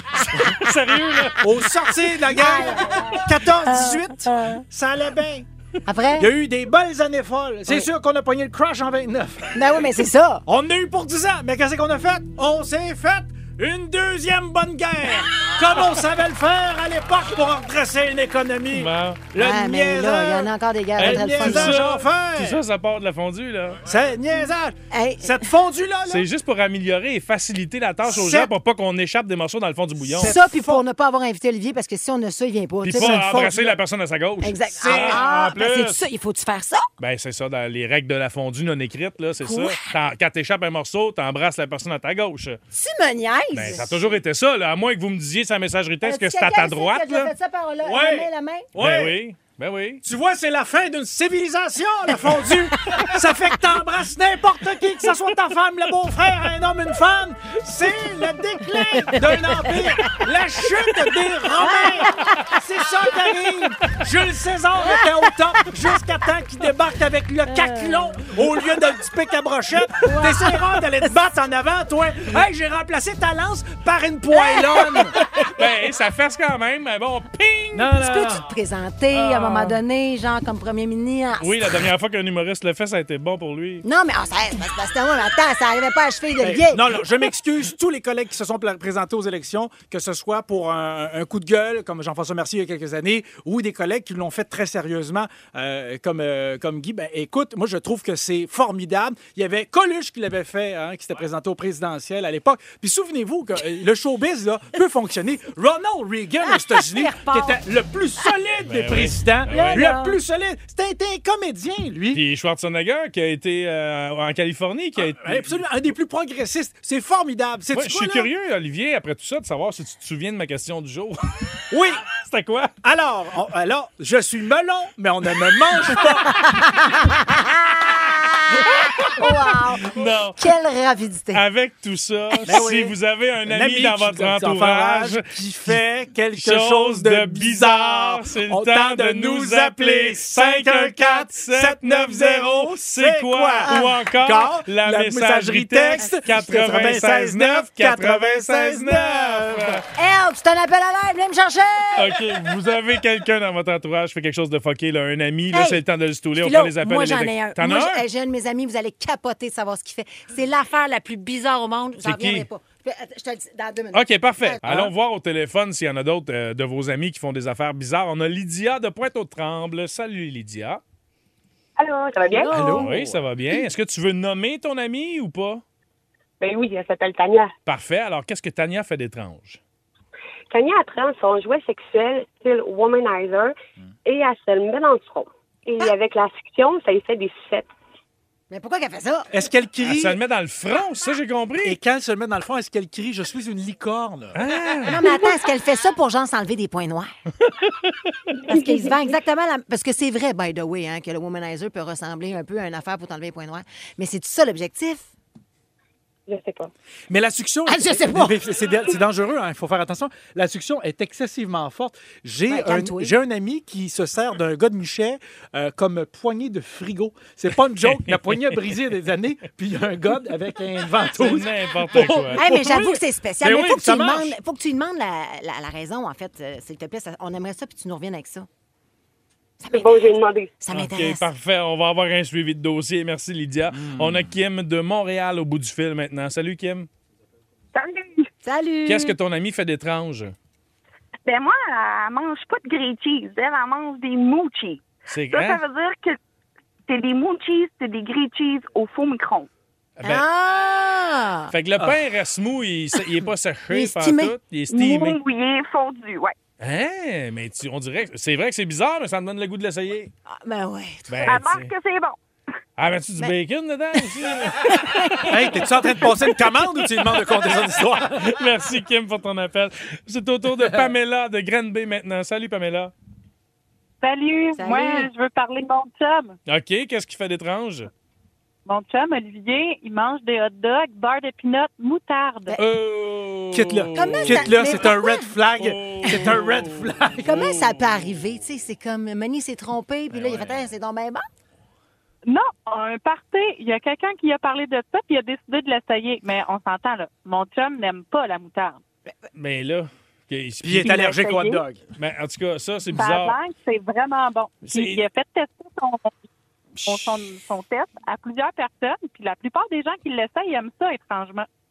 Sérieux, là? Ah, au sortir de la guerre, 14-18, ça allait bien. Après, Il y a eu des belles années folles. C'est sûr qu'on a pogné le crash en 29. ben oui, mais c'est ça. On en a eu pour 10 ans, mais qu'est-ce qu'on a fait? On s'est fait une deuxième bonne guerre, comme on savait le faire à l'époque pour redresser une économie. Bon. Le ah, mais là, il y en a encore des gars Hey, très le fun. niaiseux. là. j'en fais. Eh tout ça, ça part de la fondue, là. C'est niaisage. Hey. Cette fondue-là, là, C'est juste pour améliorer et faciliter la tâche aux Sept- gens pour pas qu'on échappe des morceaux dans le fond du bouillon. Ça, puis pour ne pas avoir invité Olivier, parce que si on a ça, il vient pas. Puis Tu sais, pas c'est- embrasser la personne à sa gauche. Exact. C'est- Ah, en ben, plus. c'est ça. Il faut-tu faire ça? Ben, c'est ça, dans les règles de la fondue non écrites, là, c'est ça. Quoi? T'en- Quand t'échappes un morceau, t'embrasses la personne à ta gauche. Tu me niaises. Euh, Ben, ça a toujours été ça, là. À moins que vous me disiez sa messagerie texte que c'est à ta droite, J'ai là. fait ça par là. Ouais. La main, la main. Ben oui. Ben oui. Tu vois, c'est la fin d'une civilisation, la fondue. ça fait que t'embrasses n'importe qui, que ce soit ta femme, le beau-frère, un homme, une femme. C'est le déclin d'un empire, la chute des Romains. C'est ça qui arrive. Jules César était au top jusqu'à temps qu'il débarque avec le caquelon au lieu d'un petit pic à brochette. T'essaieras d'aller te battre en avant, toi. Hey, j'ai remplacé ta lance par une poêlonne. Ben, ça fesse quand même. mais Bon, ping! Tu peux-tu te présenter à un moment donné, genre comme premier ministre? Ah, Oui, la dernière fois qu'un humoriste le fait, ça a été bon pour lui. Non, mais ah, ça, c'est parce que c'était moi, mais attends, ça n'arrivait pas à Ben, cheville d'Olivier. Non, non, Ah, je m'excuse tous les collègues qui se sont pla- présentés aux élections, que ce soit pour un, un coup de gueule, comme Jean-François Mercier il y a quelques années, ou des collègues qui l'ont fait très sérieusement, euh, comme, euh, comme Guy. Ben, écoute, moi, je trouve que c'est formidable. Il y avait Coluche qui l'avait fait, hein, qui s'était présenté au présidentiel à l'époque. Puis souvenez-vous que euh, le showbiz là, peut fonctionner. Ronald Reagan aux États-Unis, Il qui repart. était le plus solide des Ben oui. présidents, Ben oui. le plus solide. C'était un comédien, lui. Puis Schwarzenegger, qui a été euh, en Californie, qui a été. Ouais, Ah, Absolument, un des plus progressistes. C'est formidable. C'est Ouais, je suis curieux, Olivier, après tout ça, de savoir si tu te souviens de ma question du jour. Oui, C'était quoi? Alors, on- alors, je suis melon, mais on ne me mange pas. Ah. Wow! Non. Quelle ravidité. Avec tout ça, si vous avez Ben un, ami, qui- dans votre dans son entourage, qui fait quelque chose chose de de bizarre, bizarre, c'est le on temps tente de nous appeler 514-790, c'est quoi? Ou encore, la messagerie texte 96 96.9. Elle, tu t'en appelles à l'aide, viens me chercher! OK, vous avez quelqu'un dans votre entourage, fait quelque chose de fucké, là, un ami, là, Hey! c'est le temps de le stouler, on Philo, prend les appels. moi, et les j'en textes. ai un. T'en Moi, as j'ai- un? j'ai un de mes amis, vous allez capoter de savoir ce qu'il fait. C'est l'affaire la plus bizarre au monde. J'en C'est qui? reviendrai pas. Je peux- attends, Je te le dis dans deux minutes. OK, parfait. Ah. Allons voir au téléphone s'il y en a d'autres euh, de vos amis qui font des affaires bizarres. On a Lydia de Pointe-aux-Trembles. Salut, Lydia. Ah Allô, ça va bien? Allô? Oui, ça va bien. Est-ce que tu veux nommer ton ami ou pas? Ben oui, elle s'appelle Tania. Parfait. Alors, qu'est-ce que Tania fait d'étrange? Tania apprend son jouet sexuel, style womanizer, et elle se le met dans le front. Et avec la fiction, ça lui fait des sucettes. Mais pourquoi qu'elle fait ça? Est-ce qu'elle Elle crie? se Ah, le met dans le front, ça, j'ai Et compris. Ah. quand elle se le met dans le fond, est-ce qu'elle crie « Je suis une licorne Non, mais attends, est-ce qu'elle fait ça pour genre s'enlever des points noirs? Parce qu'il se vend exactement la... Parce que c'est vrai, by the way, hein, que le womanizer peut ressembler un peu à une affaire pour t'enlever les points noirs. Mais c'est tout ça l'objectif? Je sais pas. Mais la succion. Ah, je sais pas. Mais C'est c'est- c'est dangereux, hein, il faut faire attention. La succion est excessivement forte. J'ai Ben, un, calme-toi. j'ai un ami qui se sert d'un gars de Michet euh, comme poignée de frigo. C'est pas une joke. La poignée a brisé des années, puis il y a un gars avec un C'est ventouse. n'importe quoi. Hey, mais j'avoue que c'est spécial. Mais Ben Ben Mais, oui, faut, que ça tu lui marche. demandes, faut que tu lui demandes la, la- la raison, en fait, euh, s'il te plaît. Ça- on aimerait ça, puis tu nous reviennes avec ça. Ça C'est bon, m'intéresse. j'ai demandé. Ça OK, m'intéresse. parfait. On va avoir un suivi de dossier. Merci, Lydia. On a Kim de Montréal au bout du fil maintenant. Salut, Hmm. Kim. Salut. Salut. Qu'est-ce que ton ami fait d'étrange? Ben moi, elle mange pas de grilled cheese. Elle, elle mange des moochies. C'est Ça, ça hein? veut dire que c'est des moochies, c'est des grilled cheese au faux micron. Ben, Ah! Fait que le pain reste mou, il, s- il est pas Il séché, est steamé. pantoute, il est steamé. Mouillé, fondu, ouais. Hein? Mais tu- on dirait que c'est vrai que c'est bizarre, mais ça me donne le goût de l'essayer. Ah, Ben ouais. Ben, Elle tu- marque que c'est bon. Ah, mais tu du Ben- bacon dedans aussi? Hey, t'es-tu en train de passer une commande ou tu lui demandes de compter son histoire? Merci, Kim, pour ton appel. C'est au tour de Pamela de Grande Bay maintenant. Salut, Pamela. Salut. Salut. Moi, je veux parler de mon chum. OK, qu'est-ce qu'il fait d'étrange? Mon chum, Olivier, il mange des hot dogs, beurre de peanuts, Ben, moutarde. Oh! Quitte-le. Comment ça- Quitte-le, mais c'est un pourquoi? red flag. Oh. C'est un red flag. Comment ça peut arriver? Tu sais, c'est comme Mani s'est trompé, puis là, il a fait, Ah, c'est donc ben bon. Non, un party. Il y a quelqu'un qui a parlé de ça, puis il a décidé de l'essayer. Mais on s'entend, là. Mon chum n'aime pas la moutarde. Mais Ben là, OK, il se- Puis il est allergique au hot dog. mais en tout cas, ça, c'est Ça a bizarre. l'air que c'est vraiment bon. Puis C'est- il a fait tester son, son, son- son test à plusieurs personnes, puis la plupart des gens qui l'essayent aiment ça, étrangement.